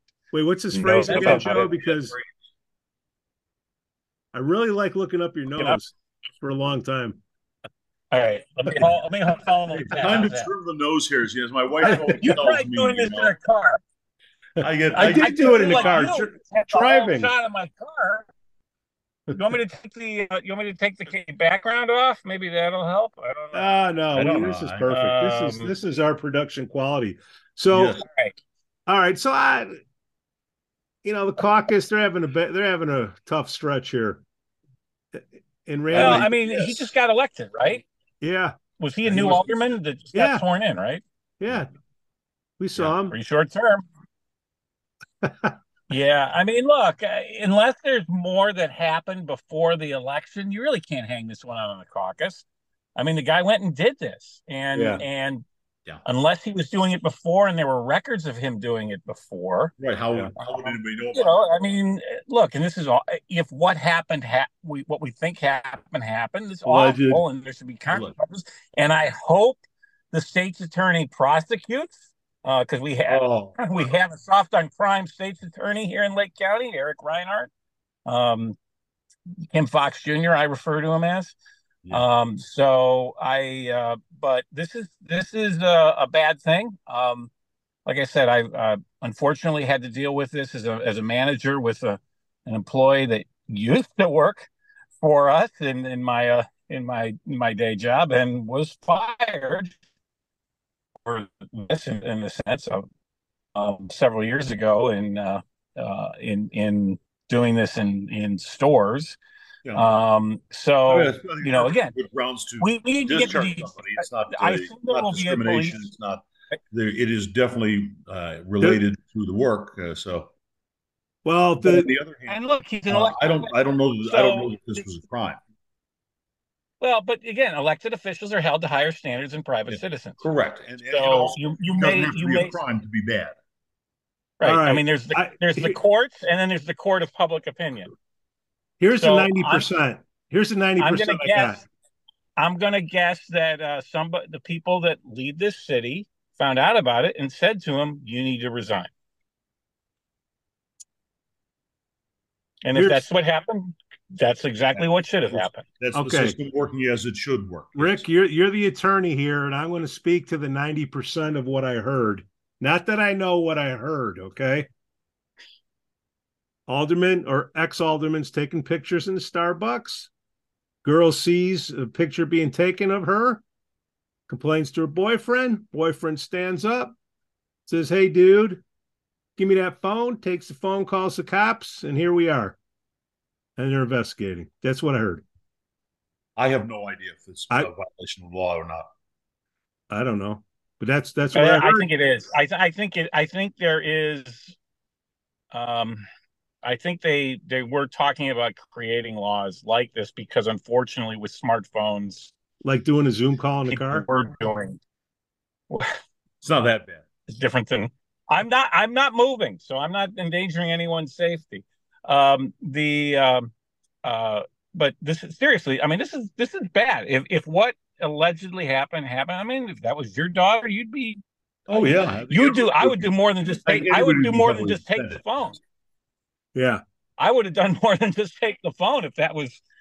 wait what's this No, phrase that's again about joe it. because i really like looking up your it up. nose for a long time All right, let me call, let me call them. Time to trim the nose hairs. Yes, my wife. always You're tells probably me, doing you this in know. a car. I get. I I, did get. do it in the Like, car, you don't dr- have the whole driving. Shot of my car. You want me to take the? Uh, you want me to take the background off? Maybe that'll help. Uh, I don't know. ah no I don't we- this know. is perfect this is Um, this is our production quality so Yes. all right so i you know the caucus they're having a bit they're having a tough stretch here and randy well, I mean, he yes. just got elected, right? yeah Was he a He new was- alderman that just Yeah. got sworn in? Right? yeah we saw him pretty short term. yeah, I mean, look, uh, unless there's more that happened before the election, you really can't hang this one out on the caucus. I mean, the guy went and did this, and Yeah. and Yeah. unless he was doing it before, and there were records of him doing it before, Right? How, Yeah. how would anybody know? you about know, I mean, uh, look, and this is all if what happened, ha- we what we think happened happened. It's Alleged. awful, and there should be Alleged. consequences. And I hope the state's attorney prosecutes because we have Oh, we have a soft on crime state's attorney here in Lake County, Eric Reinhardt. Um, Kim Fox Jr. I refer to him as. Yeah. Um, so I, uh, but this is this is a, a bad thing. Um, like I said, I uh, unfortunately had to deal with this as a as a manager with a an employee that used to work for us in in my uh, in my in my day job and was fired for this in, in the sense of um, several years ago in uh, uh, in in doing this in in stores. Yeah. Um, so I think you know, that's again, good grounds to we, we need to get to discharge the somebody. It's not, I uh, assume there not will be a discrimination. police- It's not. There, it is definitely uh, related to the work. Uh, so, Well, but on the the other hand, and look, he's an uh, elected I don't. I don't know. that- I don't know that this So- was a crime. well, but again, elected officials are held to higher standards than private Yeah. citizens. Correct. And, and So also, you, you it doesn't may have to you be a may crime to be bad. right. All right. I mean, there's the I- there's the courts, and then there's the court of public opinion. here's so the I'm- ninety percent. Here's the ninety I'm gonna percent I got. guess. I'm gonna guess that uh, some the people that lead this city found out about it and said to him, "You need to resign." And if Here's- that's what happened, that's exactly what should have happened. That's Okay. the system working as it should work. Rick, you're you're the attorney here, and I'm going to speak to the ninety percent of what I heard. Not that I know what I heard. Okay. Alderman or ex alderman's taking pictures in the Starbucks. Girl sees a picture being taken of her, complains to her boyfriend. Boyfriend stands up, says, "Hey, dude, give me that phone." Takes the phone, calls the cops, and here we are. And they're investigating. That's what I heard. I have no idea if it's I- a violation of law or not. I don't know, but that's that's what Uh, I I heard. think it is. I, th- I think it. I think there is. Um, I think they they were talking about creating laws like this because unfortunately with smartphones, like doing a Zoom call in the people car. were doing It's not that bad. It's different than I'm not I'm not moving, so I'm not endangering anyone's safety. Um the um uh but this is seriously, I mean this is this is bad. If if what allegedly happened happened, I mean if that was your daughter, you'd be Oh yeah, you would do I would do more than just I take I would agree do with more you than heavily just take with the that. phone. Yeah, I would have done more than just take the phone if that was